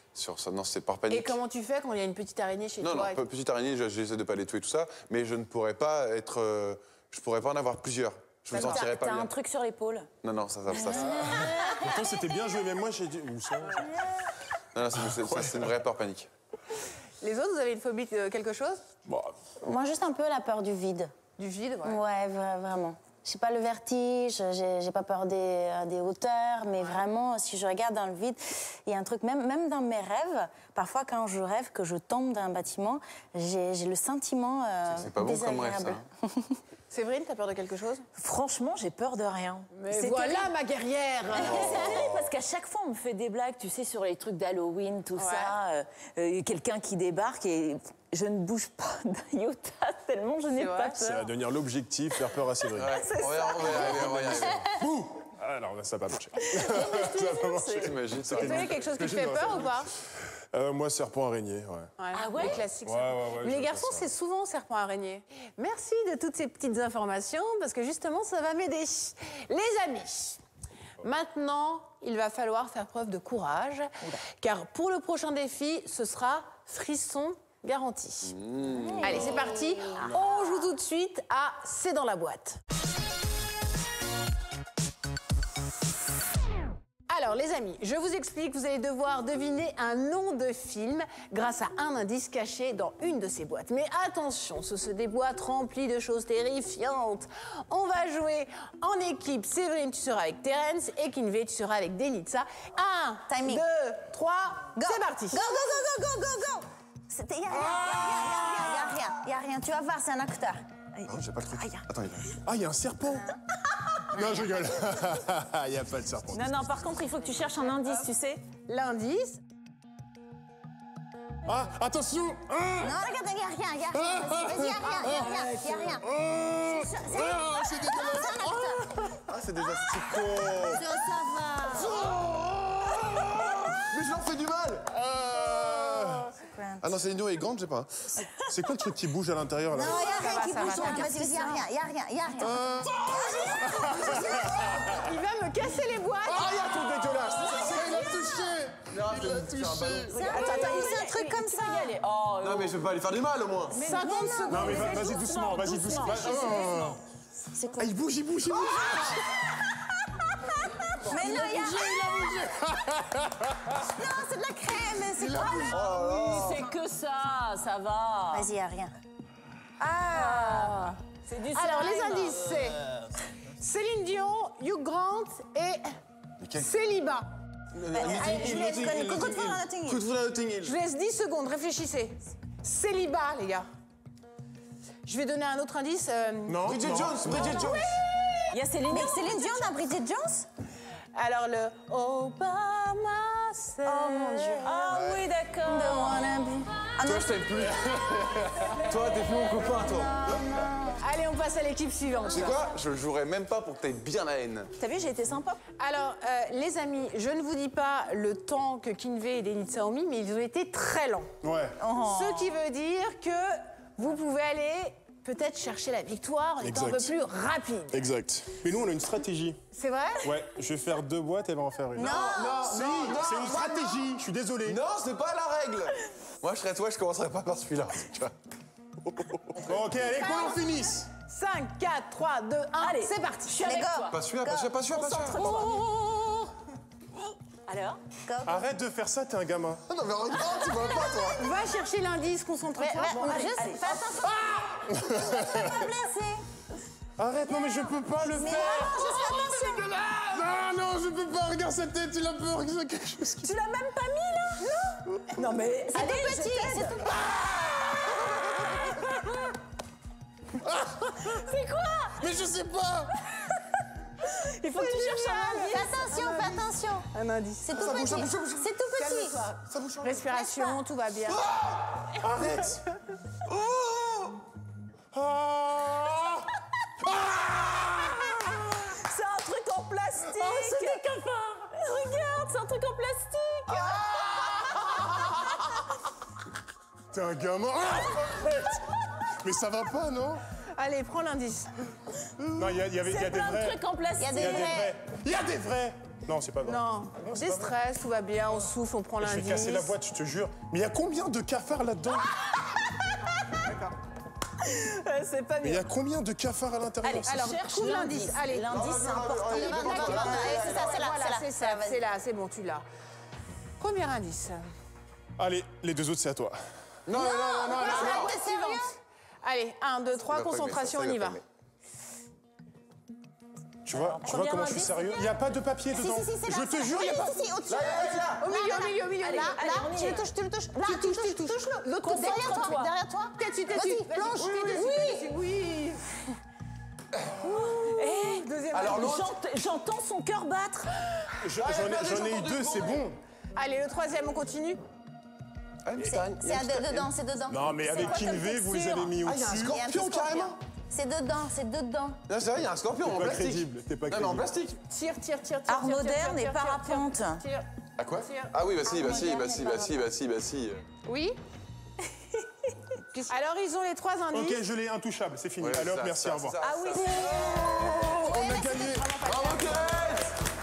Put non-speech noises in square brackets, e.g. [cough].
sur ça. Non, c'est par panique. Et comment tu fais quand il y a une petite araignée chez Non, toi non, et- pe- petite araignée, je- j'essaie de pas les tuer tout ça, mais je ne pourrais pas être, euh, je pourrais pas en avoir plusieurs. Je me sentirais pas T'as bien. un truc sur l'épaule. Non, non, ça, ça, ça, ça- [laughs] Pourtant, c'était bien joué, même moi, j'ai dit. Où ça? Non, non, c'est- c'est ça, c'est une vraie peur panique. Les autres, vous avez une phobie de quelque chose? Bon, Moi, juste un peu la peur du vide. Du vide, ouais. Ouais, vra- vraiment. J'ai pas le vertige, j'ai pas peur des, euh, des hauteurs, mais vraiment, si je regarde dans le vide, il y a un truc, même, même dans mes rêves, parfois quand je rêve que je tombe d'un bâtiment, j'ai le sentiment euh, C'est pas bon comme rêve, ça. désagréable. hein. [laughs] Séverine, t'as peur de quelque chose? Franchement, j'ai peur de rien. Mais C'est voilà terrible. ma guerrière C'est terrible parce qu'à chaque fois, on me fait des blagues, tu sais, sur les trucs d'Halloween, tout ça. euh, euh, Quelqu'un qui débarque et je ne bouge pas [laughs] d'un iota tellement je n'ai pas ça va peur. devenir l'objectif, faire peur à Séverine. Ouais, on va y arriver, on va y arriver, on va y arriver. [laughs] Bouh Ah, Alors, ça va pas marcher. T'imagines, [laughs] ça Vous avez quelque chose qui te fait peur ou pas? Euh, moi, serpent araignée, ouais. Ah ouais Les classiques. Ouais, ouais, les garçons, c'est souvent serpent araignée. Merci de toutes ces petites informations parce que justement, ça va m'aider. Les amis, maintenant, il va falloir faire preuve de courage car pour le prochain défi, ce sera frisson garanti. Allez, c'est parti. On joue tout de suite à C'est dans la boîte. Alors, les amis, je vous explique, vous allez devoir deviner un nom de film grâce à un indice caché dans une de ces boîtes. Mais attention, ce sont des boîtes remplies de choses terrifiantes. On va jouer en équipe. Séverine, tu seras avec Terence et Kinvey, tu seras avec Denitsa. Un, Timing. deux, trois, c'est parti. Go, go, go, go, go, go, go C'était... Y a rien, y a rien, y a rien, y a rien, y a rien. Tu vas voir, c'est un acteur. Non, j'ai pas le truc. Attends, il va. Ah, il y a un serpent [laughs] Non, je rigole. Il n'y a pas de serpent. Non, non, par contre, il faut que tu cherches un indice, tu sais. L'indice, Ah, attention Ah Non, regarde, y a rien, y a rien. Vas-y, vas-y, y a rien, y a rien, y a rien. Oh C'est- Ah, c'est dégueulasse. Ah, c'est des asticots. Ça, ça va. Mais je leur fais du mal. Ah Ah non, Céline Dion est grande, je sais pas. C'est quoi le truc qui bouge à l'intérieur, là Non, y a rien qui va, bouge. Vas-y, vas-y, y a rien, y a rien, y a rien. [laughs] il va me casser les boîtes. Ah, il y a un truc dégueulasse Il a touché Il a touché c'est un truc comme ça. Oh, Non, mais je peux pas lui faire du mal au moins. 50 secondes. Non, mais va- vas-y doucement, vas-y doucement. Oh. C'est quoi Ah, il bouge, il bouge, il bouge Mais non, y a Non, c'est de la crème, c'est quoi c'est que ça, ça va. Vas-y, a rien. C'est du Alors, les slime. indices, c'est Céline Dion, Hugh Grant et Célibat. Allez, je laisse connaître. Coucou de foudre à Notting Hill. Coup de foudre à Notting Hill. Je vous laisse 10 secondes, réfléchissez. Célibat, les gars. Je vais donner un autre indice. euh, Non, Bridget non. Jones, Bridget Jones. Il y a Céline Mais. Céline Dion dans Bridget Jones? Alors, le Obama, c'est... Oh mon Dieu. Ah oui, d'accord. Ah non, Toi, je t'aime plus. [laughs] toi, t'es plus mon copain, toi. Allez, on passe à l'équipe suivante. Tu sais quoi? Je jouerai même pas pour que t'aies bien la haine. T'as vu, j'ai été sympa. Alors, euh, les amis, je ne vous dis pas le temps que Kinvey et Denitsa ont mis, mais ils ont été très lents. Ouais. Ce qui veut dire que vous pouvez aller peut-être chercher la victoire en étant un peu plus rapide. Exact. Mais nous, on a une stratégie. C'est vrai? Ouais, je vais faire deux boîtes, elle va en faire une. non. Si, c'est une stratégie, je suis désolé. Non, c'est pas la règle. [laughs] Moi, je serais toi, je commencerais pas par celui-là. [laughs] Ok, allez, qu'on en finisse 5, 4, 3, 2, 1, Allez, c'est parti. Je suis avec toi. Pas celui-là, pas celui-là, pas celui-là, pas celui-là. Alors Arrête de faire ça, t'es un gamin. Ah non, mais regarde, tu vois pas, toi. Va chercher l'indice, concentre-toi. Bon, fais attention. Pas blessé. Arrête, non, mais je peux pas le Mais faire. non, juste attention. Non, non, je peux pas. Regarde cette tête, il a peur que quelque chose qui. Tu l'as même pas mis là Non Non mais. C'est tout petit, c'est tout C'est quoi? Mais je sais pas. Il faut que tu cherches un indice. Fais attention, fais attention. Un indice. C'est tout petit. C'est tout petit. Respiration, tout va bien. Arrête. Ah. [laughs] [laughs] C'est un truc en plastique C'est des cafards Regarde, c'est un truc en plastique [laughs] T'es un gamin. Mais ça va pas, non? Allez, prends l'indice. Non, il y, a- il y avait il y a C'est des plein de vrais. trucs en plastique. Il y a des vrais. Il y a des vrais. Non, c'est pas vrai. Non, c'est des pas vrai. stress, tout va bien, on souffle, on prend Je vais l'indice. casser la boîte, je te jure. Mais il y a combien de cafards là-dedans Euh, C'est pas Mais il y bien. a combien de cafards à l'intérieur Allez, Alors, cherche l'indice. Allez. L'indice, c'est important. Allez, c'est ça, c'est là, Voilà, c'est là. c'est ça, vas-y. c'est là, c'est bon, tu l'as. Premier indice. Allez, les deux autres, c'est à toi. Non, non, non, non, non, non. Allez, 1, 2, 3, Il va pas aimer concentration, on y va. Tu vois, tu vois comment je suis sérieux? Il n'y a pas de papier Si, dedans. si, si, c'est là. je te jure, il n'y a Oui, pas. Si, si, au-dessus. Au milieu, au milieu, au milieu. Là, là, Tu le touches, tu le touches. Là, Tu tu touches, tu touches. touches le. L'autre côté, Derrière toi, derrière toi. Tête-tu, Vas-y, tête-tu. plonge. Tête-tu, tête-tu, Oui. Eh, Deuxième Alors, J'entends son cœur battre. Je- J'en ai, j'en ai eu deux, c'est bon. Allez, le troisième, on continue. C'est dedans, c'est dedans. Non, mais avec Kinvé, vous les avez mis Ah, il y a un au-dessus. Il y a un petit scorpion carrément. C'est dedans, c'est dedans. Non, c'est vrai, il y a un scorpion en T'es pas plastique. crédible, t'es pas Non, mais en crédible. plastique. Tire, tire, tire, tire. Art moderne et parapente. tire. À quoi Tire. Ah oui, bah si, Ah, bah si, bah et si, bah si, bah si, bah si. Oui. Alors, ils ont les trois indices. Ok, je l'ai intouchable, c'est fini. Ouais, Alors, ça, merci, ça, au revoir. ça, Ah oui, ça. On a gagné. Bravo,